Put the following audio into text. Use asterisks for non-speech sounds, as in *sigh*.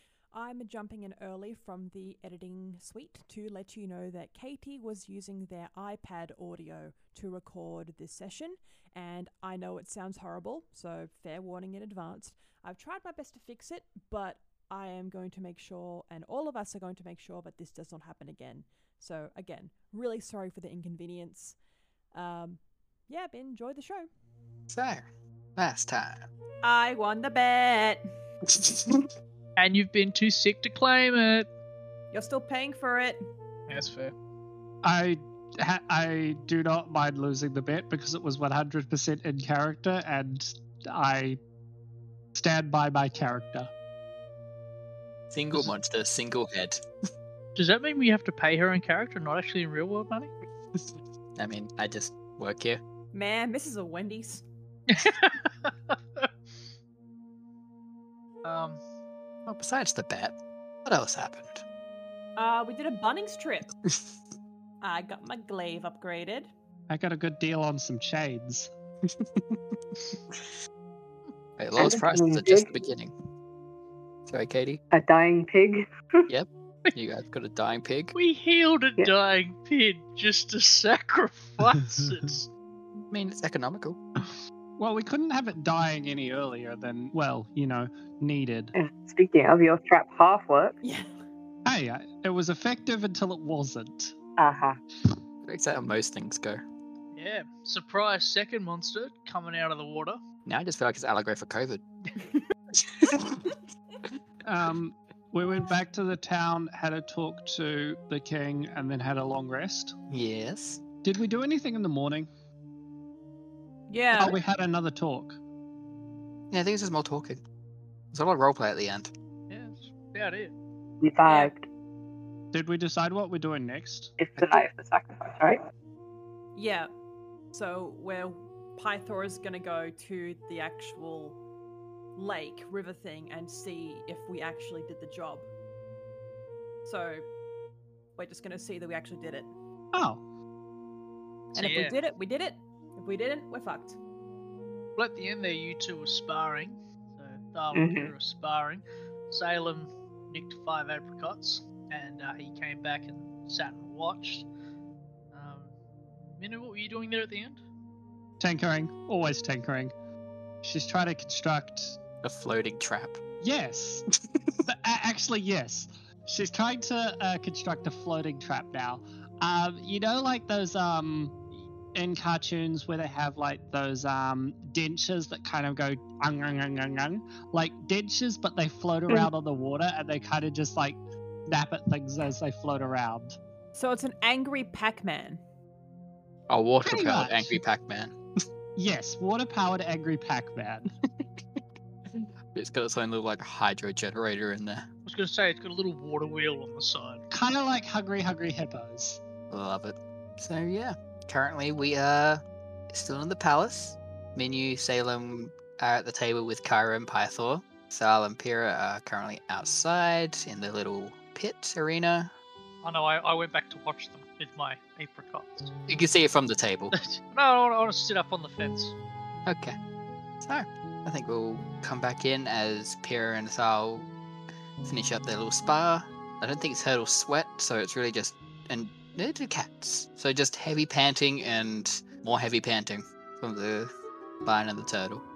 I'm jumping in early from the editing suite to let you know that Katie was using their iPad audio to record this session, and I know it sounds horrible, so fair warning in advance. I've tried my best to fix it, but I am going to make sure, and all of us are going to make sure, that this does not happen again. So, again, really sorry for the inconvenience. Um, yeah, enjoy the show. So, last time. I won the bet. and you've been too sick to claim it. You're still paying for it. That's fair. I ha- I do not mind losing the bet because it was 100% in character and I stand by my character. Single monster, single head. Does that mean we have to pay her in character, not actually in real world money? I mean, I just work here. Man, this is a Wendy's. *laughs* um, Well, besides the bat, what else happened? *laughs* Uh, we did a Bunnings trip. I got my glaive upgraded. I got a good deal on some chains. Wait, lowest prices are just the beginning. Sorry, Katie. a dying pig. You guys got a dying pig. we healed a Yeah. dying pig just *laughs* to sacrifice it. I mean, it's economical. Well, we couldn't have it dying any earlier than, well, you know, needed. And speaking of your trap half work, Yeah. Hey, I- it was effective until it wasn't. uh-huh. That's how most things go. Yeah, surprise! Second monster coming out of the water. Now I just feel like it's allegory for COVID. Um, we went back to the town, had a talk to the king, and then had a long rest. yes. Did we do anything in the morning? *laughs* Yeah. oh, we had another talk. Yeah, I think this is more talking. There's a lot of roleplay at the end. Yeah, that's about it. We survived. Did we decide what we're doing next? It's the night of the sacrifice, right? Yeah. So where Pythor is gonna go to the actual lake river thing and see if we actually did the job. So we're just gonna see that we actually did it. Oh, And if we did it, we did it. If we didn't, we're fucked. Well, at the end there, you two were sparring. So Tharwin Mhm. you were sparring. Salem nicked five apricots, and uh, he came back and sat and watched. Um, Minna, what were you doing there at the end? tinkering, always tinkering. She's trying to construct. A floating trap. Yes, *laughs* A- actually, yes. She's trying to uh, construct a floating trap now. Um, you know, like those um, in cartoons where they have like those um dentures that kind of go ung ung ung ung ung, like dentures, but they float around on the water and they kind of just like nap at things as they float around. So it's an angry Pac-Man. A water Pretty powered much. angry Pac Man. Yes, water powered angry Pac Man. It's got its own little like hydro generator in there. I was going to say it's got a little water wheel on the side. kind of like Hungry Hungry Hippos. Love it. So yeah, currently we are still in the palace. Menu Salem are at the table with Kyra and Pythor. Sal and Pyrrha are currently outside in the little pit arena. I know I, I went back to watch them with my *laughs* apricots. You can see it from the table. no, I want, I want to sit up on the fence. Okay. So I think we'll come back in as Pyrrha and Sal finish up their little spa. I don't think it's hurdle sweat, so it's really just and no two cats. So just heavy panting and more heavy panting from the lion and the turtle.